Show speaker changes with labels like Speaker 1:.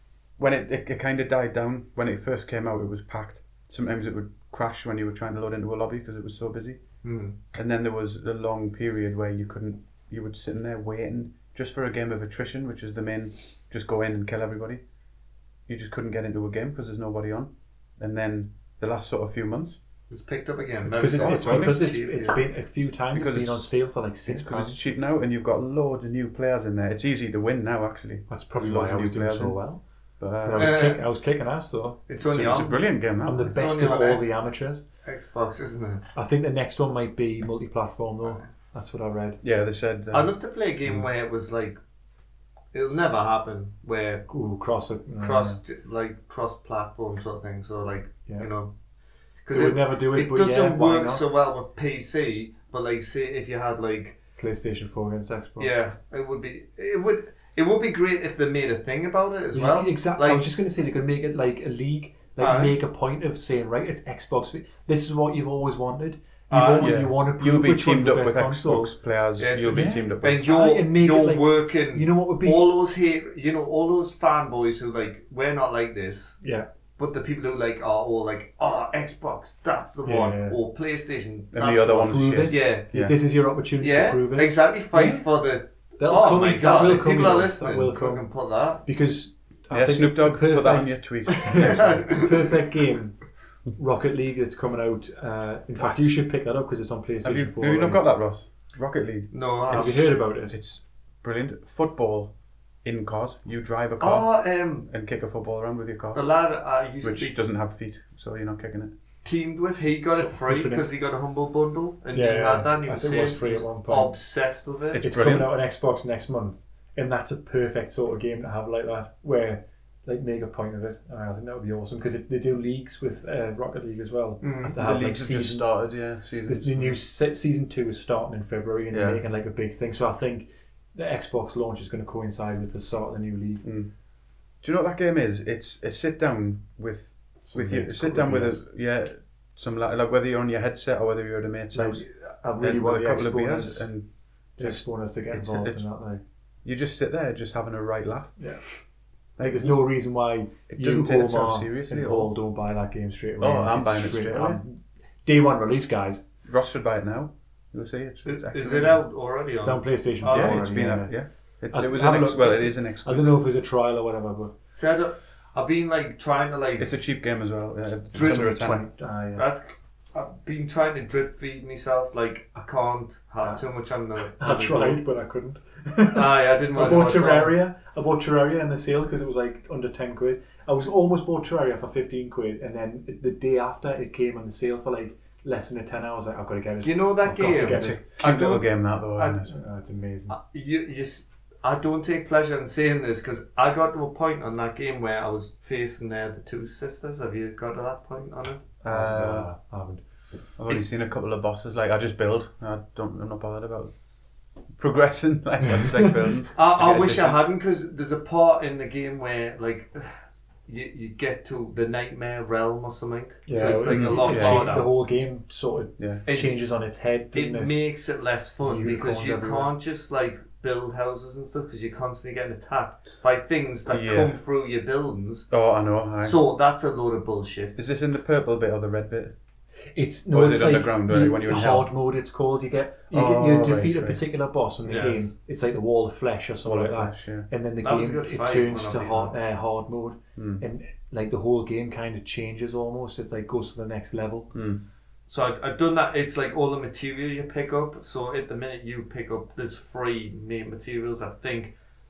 Speaker 1: when it, it, it kind of died down. When it first came out, it was packed. Sometimes it would crash when you were trying to load into a lobby because it was so busy.
Speaker 2: Hmm.
Speaker 3: Mm.
Speaker 1: And then there was a long period where you couldn't. You would sit in there waiting just for a game of attrition, which is the main. Just go in and kill everybody. You just couldn't get into a game because there's nobody on. And then the last sort of few months,
Speaker 3: It's picked up again. Very
Speaker 2: Because it's,
Speaker 3: soon.
Speaker 2: it's because it's,
Speaker 3: cheap,
Speaker 2: it's
Speaker 3: yeah.
Speaker 2: been a few times
Speaker 1: Because
Speaker 2: it's been
Speaker 1: it's-
Speaker 2: on sale for like six
Speaker 1: it's because it's
Speaker 2: pounds.
Speaker 1: cheap now, and you've got loads of new players in there. It's easy to win now, actually.
Speaker 2: That's probably
Speaker 1: There's
Speaker 2: why
Speaker 1: loads
Speaker 2: I
Speaker 1: of
Speaker 2: was
Speaker 1: new
Speaker 2: doing
Speaker 1: players
Speaker 2: so
Speaker 1: in.
Speaker 2: well.
Speaker 1: But
Speaker 2: But I
Speaker 1: uh,
Speaker 2: was,
Speaker 3: Uh,
Speaker 2: kick, I was kicking ass though.
Speaker 3: It's
Speaker 1: it's,
Speaker 3: only
Speaker 1: a, it's a
Speaker 3: on
Speaker 1: brilliant game. That
Speaker 2: I'm the
Speaker 1: one.
Speaker 2: best
Speaker 3: only
Speaker 2: of
Speaker 3: on
Speaker 2: all
Speaker 3: X.
Speaker 2: the amateurs.
Speaker 3: Xbox, isn't it?
Speaker 2: I think the next one might be multi-platform though. That's what I read.
Speaker 1: Yeah, they said. Uh,
Speaker 3: I'd love to play a
Speaker 2: Mm.
Speaker 3: game where it was like, it'll never happen. Where
Speaker 2: Ooh, cross uh,
Speaker 3: cross like cross platform sort of thing. So like
Speaker 2: Yeah.
Speaker 3: you know,
Speaker 2: They would never do it,
Speaker 3: It
Speaker 2: but yeah,
Speaker 3: doesn't
Speaker 2: why
Speaker 3: work
Speaker 2: not?
Speaker 3: so well with PC. But like, say if you had like
Speaker 2: PlayStation 4 against Xbox.
Speaker 3: yeah, it would be it would it would be great if they made a thing about it as
Speaker 2: You
Speaker 3: well.
Speaker 2: could- exactly. I
Speaker 3: Like,
Speaker 2: was just going to say they could make it like a league, like
Speaker 3: Aye.
Speaker 2: make a point of saying, right, it's Xbox. v- This is what you've always wanted. You've
Speaker 3: Aye,
Speaker 2: always
Speaker 1: yeah.
Speaker 2: you want to prove
Speaker 1: You'll be
Speaker 2: which one's
Speaker 1: teamed
Speaker 2: the
Speaker 1: up
Speaker 2: best
Speaker 1: with
Speaker 2: console.
Speaker 1: Xbox players.
Speaker 3: Yes,
Speaker 1: You'll be
Speaker 2: yeah.
Speaker 1: teamed up with.
Speaker 3: and you're
Speaker 2: Aye, and make it,
Speaker 3: you're
Speaker 2: like-
Speaker 3: working.
Speaker 2: You know what would be-
Speaker 3: all those hate. You know all those fanboys who like we're not like this.
Speaker 2: Yeah,
Speaker 3: But the people who like are all like, oh, Xbox, that's the
Speaker 2: Yeah,
Speaker 3: one,
Speaker 2: yeah.
Speaker 3: or PlayStation,
Speaker 1: the
Speaker 3: that's
Speaker 1: other
Speaker 3: one.
Speaker 1: one's
Speaker 2: Prove
Speaker 1: shit.
Speaker 2: it.
Speaker 3: Yeah,
Speaker 1: Yeah.
Speaker 2: This is your opportunity to
Speaker 3: yeah,
Speaker 2: prove it.
Speaker 3: exactly. Fight
Speaker 2: Yeah.
Speaker 3: for the.
Speaker 2: That'll
Speaker 3: oh
Speaker 2: come
Speaker 3: my
Speaker 2: in- that
Speaker 3: god,
Speaker 2: will
Speaker 3: if
Speaker 2: come
Speaker 3: people
Speaker 2: in.
Speaker 3: are
Speaker 2: That
Speaker 3: listening.
Speaker 2: will come.
Speaker 3: Fucking put that.
Speaker 2: Because I
Speaker 1: Yeah,
Speaker 2: think
Speaker 1: Snoop Dogg,
Speaker 2: perfect,
Speaker 1: put that on your tweet.
Speaker 2: perfect game. Rocket League that's coming out. Uh, in fact, you should pick that up because it's on PlayStation
Speaker 1: Have you,
Speaker 2: 4.
Speaker 1: have you not
Speaker 2: already.
Speaker 1: got that, Ross? Rocket League.
Speaker 3: No,
Speaker 2: Have
Speaker 3: I-
Speaker 2: you heard about it?
Speaker 1: It's brilliant. Football in cars. You drive a car
Speaker 3: Oh, um,
Speaker 2: Ah.
Speaker 1: and kick a football around with your
Speaker 3: the
Speaker 1: car,
Speaker 3: lad I used to
Speaker 1: which
Speaker 3: be
Speaker 1: doesn't have feet, so you're not kicking it.
Speaker 3: teamed with, he got
Speaker 2: So
Speaker 3: it free
Speaker 2: infinite.
Speaker 3: because he got a humble bundle, and
Speaker 2: Yeah,
Speaker 3: he
Speaker 2: yeah.
Speaker 3: had that. And he
Speaker 2: I
Speaker 3: was,
Speaker 2: think it was
Speaker 3: saying
Speaker 2: free
Speaker 3: he
Speaker 2: at one point.
Speaker 3: Obsessed with it.
Speaker 1: It's
Speaker 2: it's
Speaker 1: brilliant.
Speaker 2: coming out on Xbox next month, and that's a perfect sort of game to have like that, where like make a point of it. And I think that would be awesome because they do leagues with uh, Rocket League as well.
Speaker 1: Mm.
Speaker 2: They have, like, seasons.
Speaker 1: yeah.
Speaker 2: This the new se- season two is starting in February, and they're
Speaker 1: Yeah.
Speaker 2: making like a big thing. So I think the Xbox launch is going to coincide with the start of the new league.
Speaker 1: Mm. Do you know what that game is? It's a sit down with with
Speaker 2: mate,
Speaker 1: you.
Speaker 2: it's
Speaker 1: Sit
Speaker 2: got
Speaker 1: down with
Speaker 2: beers.
Speaker 1: a yeah. Some la- like whether you're on your headset or whether you're at a mate's
Speaker 2: So
Speaker 1: house.
Speaker 2: I really
Speaker 1: Then
Speaker 2: want
Speaker 1: with
Speaker 2: the
Speaker 1: a couple of beers
Speaker 2: Xbox owners-
Speaker 1: and
Speaker 2: the Xbox owners to get
Speaker 1: it's-
Speaker 2: involved
Speaker 1: it's-
Speaker 2: in that. Like,
Speaker 1: you just sit there just having a right laugh.
Speaker 2: yeah. Like,
Speaker 1: Like
Speaker 2: there's no reason why
Speaker 1: It
Speaker 2: you,
Speaker 1: doesn't take
Speaker 2: Omar,
Speaker 1: itself seriously
Speaker 2: and
Speaker 1: at
Speaker 2: Paul
Speaker 1: all.
Speaker 2: don't buy that game straight away.
Speaker 1: Oh, I'm
Speaker 2: It's
Speaker 1: buying it straight away.
Speaker 2: I'm- Day one release, guys.
Speaker 1: Ross would buy it now. You'll see. It's, it's
Speaker 3: Is-
Speaker 1: excellent.
Speaker 3: Is it out already?
Speaker 2: It's on
Speaker 3: On?
Speaker 2: PlayStation 4
Speaker 3: Oh,
Speaker 1: Yeah,
Speaker 2: already,
Speaker 1: it's been out. Yeah, it's,
Speaker 2: I've-
Speaker 1: it was
Speaker 2: have
Speaker 1: an
Speaker 2: a
Speaker 1: ex.
Speaker 2: look.
Speaker 1: Well, it is an ex.
Speaker 2: I don't know if it was a trial or whatever, but
Speaker 3: See, I don't, I've been like trying to like.
Speaker 1: It's a cheap game as well. Yeah, it's
Speaker 3: Three
Speaker 1: under a
Speaker 2: twenty.
Speaker 1: ten.
Speaker 2: ah, yeah.
Speaker 3: That's. I've been trying to drip feed myself. Like I can't have too much on the.
Speaker 2: I tried, but I couldn't.
Speaker 1: Ah,
Speaker 3: Aye, I didn't
Speaker 2: I
Speaker 3: want
Speaker 2: bought
Speaker 3: to.
Speaker 2: Terraria. I bought Terraria in the sale because it was like under ten quid. I was almost bought Terraria for fifteen quid, and then it- the day after it came on the sale for like less than a ten. I was like, I've got to get it.
Speaker 3: You know that
Speaker 2: I've got to
Speaker 3: game?
Speaker 2: get
Speaker 1: It's a
Speaker 2: it.
Speaker 3: I
Speaker 1: cute little
Speaker 3: don't-
Speaker 1: game that though,
Speaker 3: I-
Speaker 1: isn't it?
Speaker 2: Oh, it's amazing.
Speaker 1: Uh,
Speaker 3: you, you, s- I don't take pleasure in saying this because I got to a point on that game where I was facing there the two sisters. Have you got to that point on it?
Speaker 1: Uh,
Speaker 2: Nah, I haven't.
Speaker 1: I've only
Speaker 3: It's-
Speaker 1: seen a couple of bosses. Like I just build. I don't. I'm not bothered about progressing. Like I just like building.
Speaker 3: I, I
Speaker 1: get
Speaker 3: wish I
Speaker 1: addicted.
Speaker 3: hadn't because there's a part in the game where like you, you get to the nightmare realm or something.
Speaker 2: Yeah,
Speaker 3: so it's like a
Speaker 2: it-
Speaker 3: lot
Speaker 2: it
Speaker 1: yeah.
Speaker 2: changed-
Speaker 3: harder.
Speaker 2: The whole game sort of
Speaker 1: Yeah.
Speaker 3: It-
Speaker 2: changes on its head.
Speaker 3: it
Speaker 2: doesn't it?
Speaker 3: makes it less fun because
Speaker 2: Unicorns
Speaker 3: you
Speaker 2: everywhere.
Speaker 3: can't just like build houses and stuff because you're constantly getting attacked by things that
Speaker 1: Yeah.
Speaker 3: come through your buildings.
Speaker 1: Oh, I know. Aye.
Speaker 3: So that's a load of bullshit.
Speaker 1: is this in the purple bit or the red bit?
Speaker 2: It's
Speaker 1: Or
Speaker 2: no,
Speaker 1: is
Speaker 2: it's
Speaker 1: it
Speaker 2: like
Speaker 1: underground, uh, when you're in hell?
Speaker 2: hard mode. It's called. You get you,
Speaker 1: Oh,
Speaker 2: get, you
Speaker 1: right,
Speaker 2: defeat a
Speaker 1: right.
Speaker 2: particular boss in the
Speaker 3: Yes.
Speaker 2: game. It's like the wall of flesh or something
Speaker 1: Wall
Speaker 2: like
Speaker 1: of
Speaker 2: that.
Speaker 1: Flesh, yeah.
Speaker 2: And then the
Speaker 3: That was a
Speaker 2: game
Speaker 3: good
Speaker 2: it
Speaker 3: fight
Speaker 2: turns
Speaker 3: when I
Speaker 2: to
Speaker 3: beat
Speaker 2: hard,
Speaker 3: that. Hmm.
Speaker 2: uh, hard mode, and like the whole game kind of changes almost. It like goes to the next level.
Speaker 3: So I, I've done that. It's like all the material you pick up. So at the minute you pick up, there's three main materials. I think